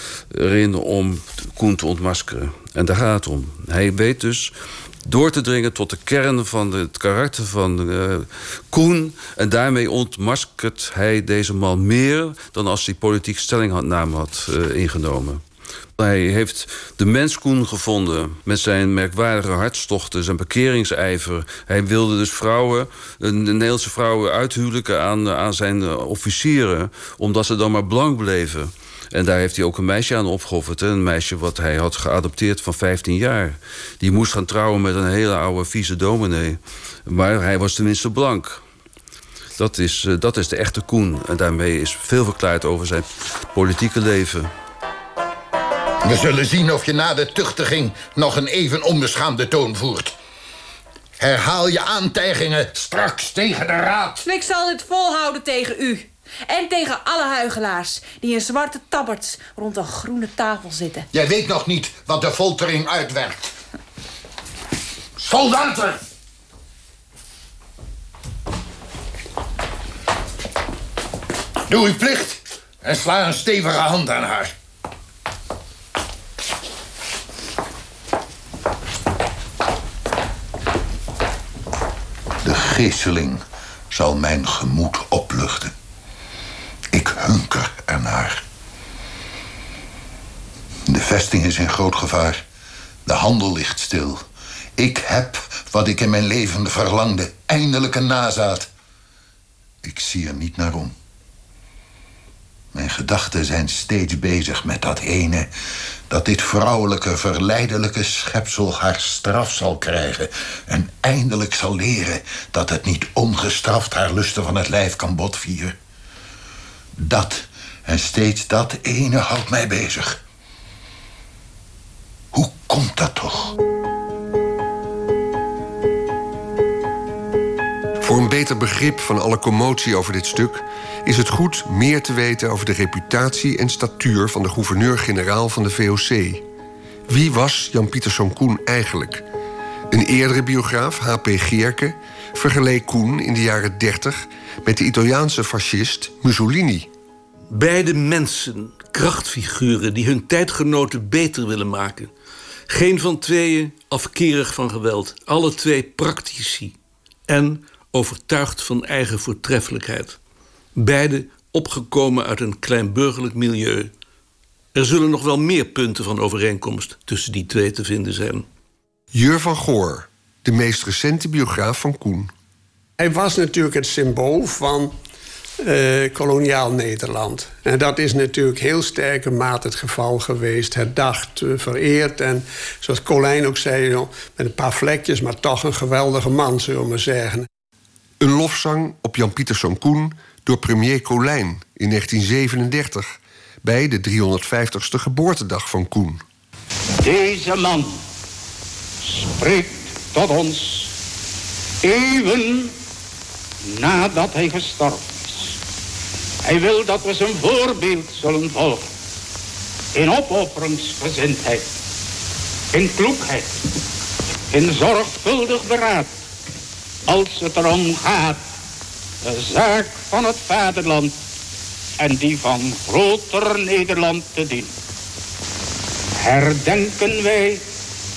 erin om Koen te ontmaskeren. En daar gaat het om. Hij weet dus door te dringen tot de kern van het karakter van uh, Koen. En daarmee ontmaskert hij deze man meer dan als hij politiek stellingname had uh, ingenomen. Hij heeft de mens Koen gevonden met zijn merkwaardige hartstochten, zijn bekeringcijver. Hij wilde dus vrouwen, de Nederlandse vrouwen uithuwelijken aan, aan zijn officieren, omdat ze dan maar blank bleven. En daar heeft hij ook een meisje aan opgeofferd. Een meisje wat hij had geadopteerd van 15 jaar. Die moest gaan trouwen met een hele oude vieze dominee. Maar hij was tenminste blank. Dat is, uh, dat is de echte Koen. En daarmee is veel verklaard over zijn politieke leven. We zullen zien of je na de tuchtiging nog een even onbeschaamde toon voert. Herhaal je aantijgingen straks tegen de raad. Ik zal dit volhouden tegen u. En tegen alle huigelaars die in zwarte tabberts rond een groene tafel zitten. Jij weet nog niet wat de foltering uitwerkt. Soldaten! Doe uw plicht en sla een stevige hand aan haar. De geesteling zal mijn gemoed opluchten. Hunker ernaar. De vesting is in groot gevaar. De handel ligt stil. Ik heb wat ik in mijn leven verlangde. Eindelijk een nazaat. Ik zie er niet naar om. Mijn gedachten zijn steeds bezig met dat ene... dat dit vrouwelijke, verleidelijke schepsel haar straf zal krijgen... en eindelijk zal leren dat het niet ongestraft... haar lusten van het lijf kan botvieren. Dat en steeds dat ene houdt mij bezig. Hoe komt dat toch? Voor een beter begrip van alle commotie over dit stuk is het goed meer te weten over de reputatie en statuur van de gouverneur-generaal van de VOC. Wie was Jan Pieterszoon Koen eigenlijk? Een eerdere biograaf, H.P. Geerke, vergeleek Koen in de jaren 30 met de Italiaanse fascist Mussolini. Beide mensen, krachtfiguren die hun tijdgenoten beter willen maken. Geen van tweeën afkerig van geweld, alle twee praktici en overtuigd van eigen voortreffelijkheid. Beide opgekomen uit een kleinburgerlijk milieu. Er zullen nog wel meer punten van overeenkomst tussen die twee te vinden zijn. Jur van Goor, de meest recente biograaf van Koen. Hij was natuurlijk het symbool van uh, koloniaal Nederland. En dat is natuurlijk heel sterke mate het geval geweest. Herdacht, uh, vereerd. En zoals Colijn ook zei, met een paar vlekjes... maar toch een geweldige man, zullen we maar zeggen. Een lofzang op Jan Pieterszoon Koen door premier Colijn in 1937... bij de 350ste geboortedag van Koen. Deze man spreekt tot ons even nadat hij gestorven hij wil dat we zijn voorbeeld zullen volgen. In opofferingsgezindheid. In kloekheid. In zorgvuldig beraad. Als het erom gaat de zaak van het vaderland en die van groter Nederland te dienen. Herdenken wij